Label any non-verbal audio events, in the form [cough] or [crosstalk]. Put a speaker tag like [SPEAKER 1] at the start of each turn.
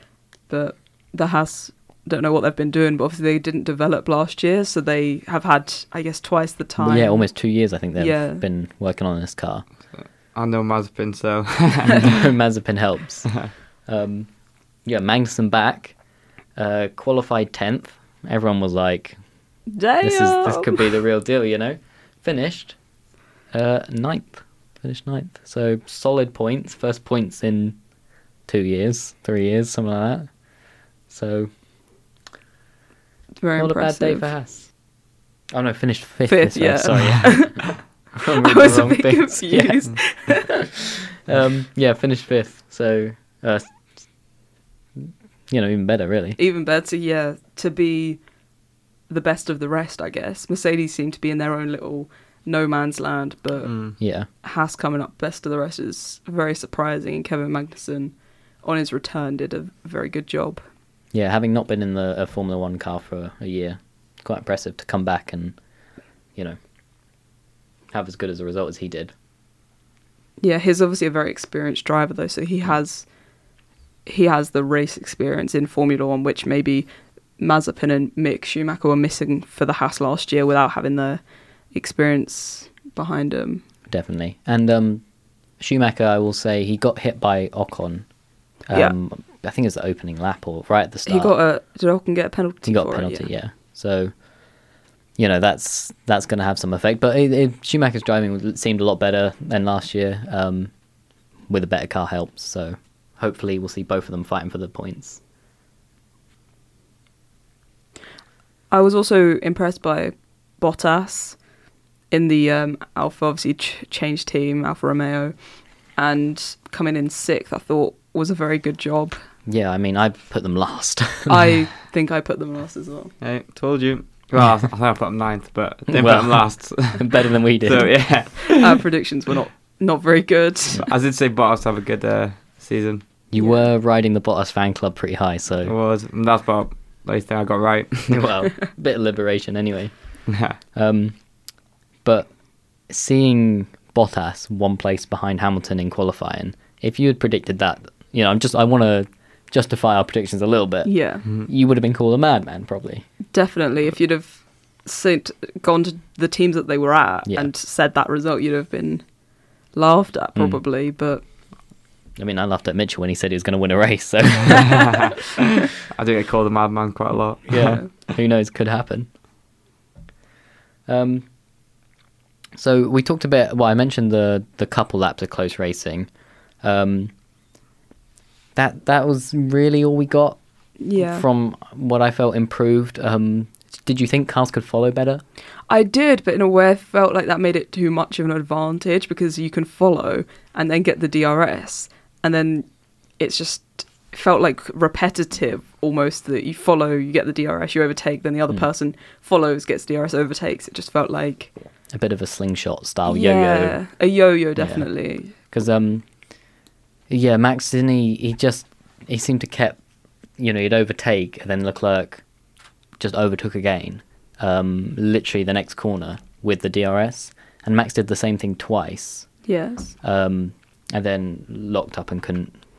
[SPEAKER 1] But the Haas don't know what they've been doing, but obviously they didn't develop last year, so they have had I guess twice the time.
[SPEAKER 2] Yeah, almost two years I think they've
[SPEAKER 1] Yeah.
[SPEAKER 2] been working on this car.
[SPEAKER 3] I know Mazepin, so [laughs]
[SPEAKER 2] no
[SPEAKER 1] Mm-hmm.
[SPEAKER 2] [laughs] Mazepin helps.
[SPEAKER 1] Uh-huh.
[SPEAKER 2] Um, yeah, Magnussen back, uh, qualified tenth. Everyone was like,
[SPEAKER 1] Damn.
[SPEAKER 2] "This is this could be the real deal," you know. Finished uh, ninth. Finished ninth. So solid points. First points in two years, three years, something like that. So
[SPEAKER 1] very
[SPEAKER 2] not
[SPEAKER 1] impressive.
[SPEAKER 2] a bad day for Haas. Oh no, finished fifth.
[SPEAKER 1] Fifth,
[SPEAKER 2] this year, [laughs]
[SPEAKER 1] yeah.
[SPEAKER 2] Sorry.
[SPEAKER 1] [laughs]
[SPEAKER 2] I'm
[SPEAKER 1] I
[SPEAKER 2] [laughs] reading
[SPEAKER 1] was
[SPEAKER 2] the
[SPEAKER 1] a
[SPEAKER 2] wrong
[SPEAKER 1] bit
[SPEAKER 2] things. Yeah.
[SPEAKER 1] confused.
[SPEAKER 2] um, yeah, finished fifth. So, uh, you know, even better, really.
[SPEAKER 1] Even better, yeah, to be the best of the rest, I guess. Mercedes seem to be in their own little no man's land, but
[SPEAKER 3] Mm.
[SPEAKER 2] Yeah,
[SPEAKER 1] Haas coming up best of the rest is very surprising, and Kevin Magnussen on his return did a very good job.
[SPEAKER 2] yeah. Having not been in the a Formula One car for a year, it's quite impressive to come back and, you know, have as good as a result as he did.
[SPEAKER 1] Yeah, he's obviously a very experienced driver though, so
[SPEAKER 2] Mm.
[SPEAKER 1] he has he has the race experience in Formula One, which maybe Mazepin and Mick Schumacher were missing for the Haas last year without having the experience behind him.
[SPEAKER 2] Definitely. And um, Schumacher, I will say, he got hit by Ocon.
[SPEAKER 1] Yeah.
[SPEAKER 2] Um, I think it was the opening lap or right at the start.
[SPEAKER 1] He got a did Ocon get a penalty?
[SPEAKER 2] Ah. he got a
[SPEAKER 1] for it?
[SPEAKER 2] penalty, yeah. So, you know, that's that's going to have some effect. But it, it, Schumacher's driving was- seemed a lot better than last year um, with a better car help. So hopefully we'll see both of them fighting for the points.
[SPEAKER 1] I was also impressed by Bottas in the um, Alpha, obviously ch- changed team, Alfa Romeo, and coming in sixth, I thought was a very
[SPEAKER 2] [laughs]
[SPEAKER 1] good job.
[SPEAKER 2] Yeah, I mean, I put them last. [laughs]
[SPEAKER 1] I think I put them last as well.
[SPEAKER 3] Hey, told you. Well, I th- I think I put him ninth, but I didn't
[SPEAKER 2] Well,
[SPEAKER 3] put him last.
[SPEAKER 2] [laughs]
[SPEAKER 3] so
[SPEAKER 2] better than we did.
[SPEAKER 3] yeah,
[SPEAKER 1] Our predictions were not not very good.
[SPEAKER 3] But I did say Bottas have a good uh, season.
[SPEAKER 2] You
[SPEAKER 1] Yeah.
[SPEAKER 2] were riding the Bottas fan club pretty high,
[SPEAKER 3] It
[SPEAKER 2] so
[SPEAKER 3] was and that's about the only thing I got
[SPEAKER 2] [laughs]
[SPEAKER 3] right. [laughs]
[SPEAKER 2] well, bit of liberation anyway. Um, but seeing Bottas one place behind Hamilton in qualifying, if you had predicted that, you know, I'm just I want to justify our predictions a little bit.
[SPEAKER 1] yeah,
[SPEAKER 2] You would have been called a madman, probably.
[SPEAKER 1] definitely. If you'd have sent, gone to the teams that they were at
[SPEAKER 2] Yeah.
[SPEAKER 1] and said that result, you'd have been laughed at
[SPEAKER 2] Mm.
[SPEAKER 1] probably. But
[SPEAKER 2] I mean, I laughed at Mitchell when he said he was going to win a race. So [laughs]
[SPEAKER 3] I do get called the madman quite a lot. [laughs]
[SPEAKER 2] yeah, [laughs] who knows? Could happen. Um. So we talked a bit. Well, I mentioned the the couple laps of close racing. Um. That that was really all we got
[SPEAKER 1] yeah,
[SPEAKER 2] from what I felt improved. Um, did you think cars could follow better?
[SPEAKER 1] I did, but in a way, I felt like that made it too much of an advantage because you can follow and then get the DRS, and then it's just felt like repetitive almost that you follow, you get the DRS, you overtake, then the
[SPEAKER 2] Mm.
[SPEAKER 1] other person follows, gets DRS, overtakes. It just felt like
[SPEAKER 2] A bit of a slingshot style Oh, yo-yo.
[SPEAKER 1] yeah, a yo-yo definitely.
[SPEAKER 2] Because um, yeah, Max didn't he? He just he seemed to kept you know he'd overtake and then Leclerc just overtook again. Um, literally the next corner with the DRS, and Max did the same thing twice.
[SPEAKER 1] Yes,
[SPEAKER 2] Um, and then locked up and couldn't.